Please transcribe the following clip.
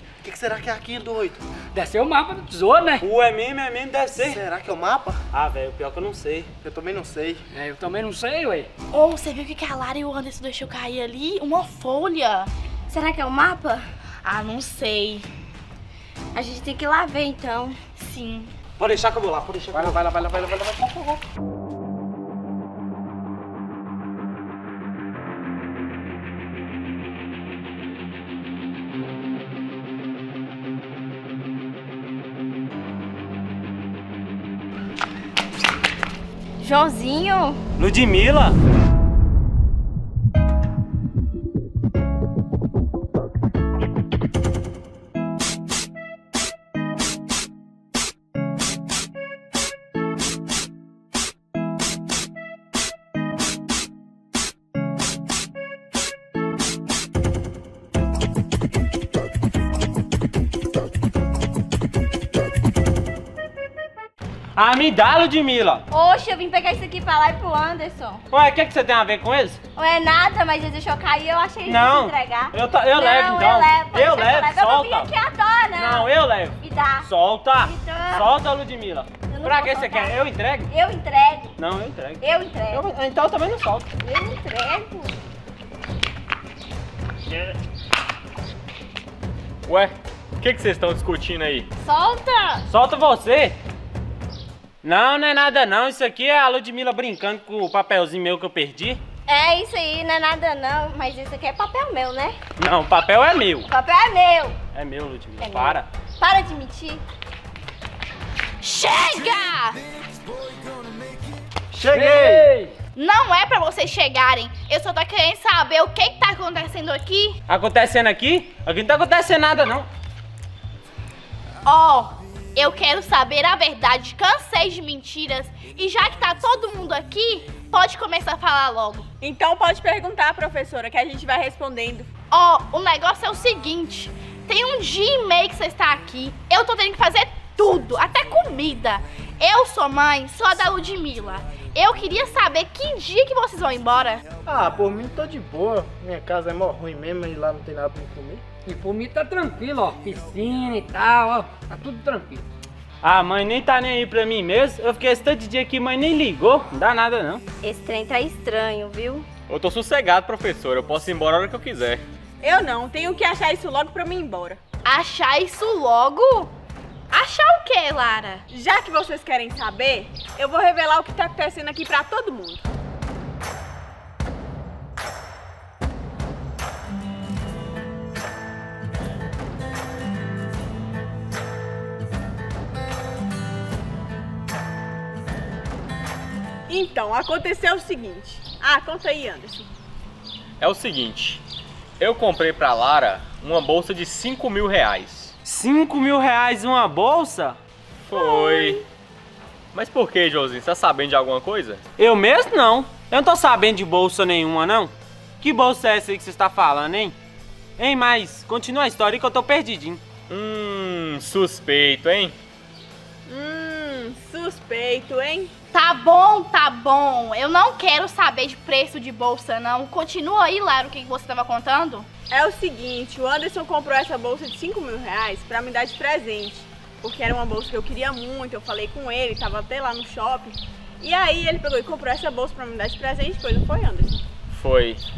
O que, que será que é aquilo, doido? Deve ser o mapa do tesouro, né? O é mesmo, é mesmo, deve ser. Será que é o mapa? Ah, velho, pior que eu não sei. Eu também não sei. É, eu também não sei, ué. Ou você viu o que que a Lara e o Anderson deixou cair ali? Uma folha. Será que é o mapa? Ah, não sei. A gente tem que ir lá ver então. Sim. Pode deixar que eu vou lá, pode deixar que Vai eu lá, vou vai lá, vai lá, vai lá, vai lá, vai lá. vai lá. Joãozinho? Ludmilla? Ah, me dá, Ludmilla. Oxe, eu vim pegar isso aqui pra lá e pro Anderson. Ué, o que, que você tem a ver com eles? Não é nada, mas eles deixou cair eu achei Não, justo entregar. eu, ta- eu não, levo então. eu levo. eu levo, Eu não vim solta. aqui toa, não. Eu levo. Me dá. Solta. Dá. Solta, Ludmilla. Eu Pra que você quer? Eu entrego? Eu entrego. Não, eu entrego. Eu entrego. Eu- então eu também não solto. Eu entrego. Ué, o que que vocês estão discutindo aí? Solta. Solta você. Não, não é nada não. Isso aqui é a Ludmilla brincando com o papelzinho meu que eu perdi. É isso aí, não é nada não. Mas isso aqui é papel meu, né? Não, o papel é meu. O papel é meu. É meu, Ludmilla. É meu. Para. Para de mentir. Chega! Cheguei! Não é pra vocês chegarem. Eu só tô querendo saber o que que tá acontecendo aqui. Acontecendo aqui? Aqui não tá acontecendo nada não. Ó, eu quero saber a verdade. Cansei de mentiras. E já que tá todo mundo aqui, pode começar a falar logo. Então pode perguntar, professora, que a gente vai respondendo. Ó, o negócio é o seguinte: tem um dia e meio que você está aqui. Eu tô tendo que fazer tudo, até comida. Eu sou mãe só da Ludmilla. Eu queria saber que dia que vocês vão embora. Ah, por mim tô de boa. Minha casa é mó ruim mesmo e lá não tem nada pra comer. E por mim tá tranquilo, ó. Piscina e tal, ó. Tá tudo tranquilo. Ah, mãe nem tá nem aí pra mim mesmo. Eu fiquei esse tanto de dia aqui, mãe nem ligou. Não dá nada não. Esse trem tá estranho, viu? Eu tô sossegado, professor. Eu posso ir embora a hora que eu quiser. Eu não, tenho que achar isso logo pra mim ir embora. Achar isso logo? Achar o quê, Lara? Já que vocês querem saber, eu vou revelar o que tá acontecendo aqui pra todo mundo. Então, aconteceu o seguinte. Ah, conta aí, Anderson. É o seguinte, eu comprei pra Lara uma bolsa de 5 mil reais. 5 mil reais uma bolsa? Foi. Mas por que, Joãozinho? Você tá sabendo de alguma coisa? Eu mesmo não. Eu não tô sabendo de bolsa nenhuma, não. Que bolsa é essa aí que você está falando, hein? Hein, mas continua a história aí que eu tô perdidinho. Hum, suspeito, hein? Hum, suspeito, hein? Tá bom, tá bom. Eu não quero saber de preço de bolsa, não. Continua aí, Lara, o que que você tava contando. É o seguinte, o Anderson comprou essa bolsa de 5 mil reais pra me dar de presente. Porque era uma bolsa que eu queria muito, eu falei com ele, tava até lá no shopping. E aí ele pegou e comprou essa bolsa pra me dar de presente, pois não foi, Anderson? Foi.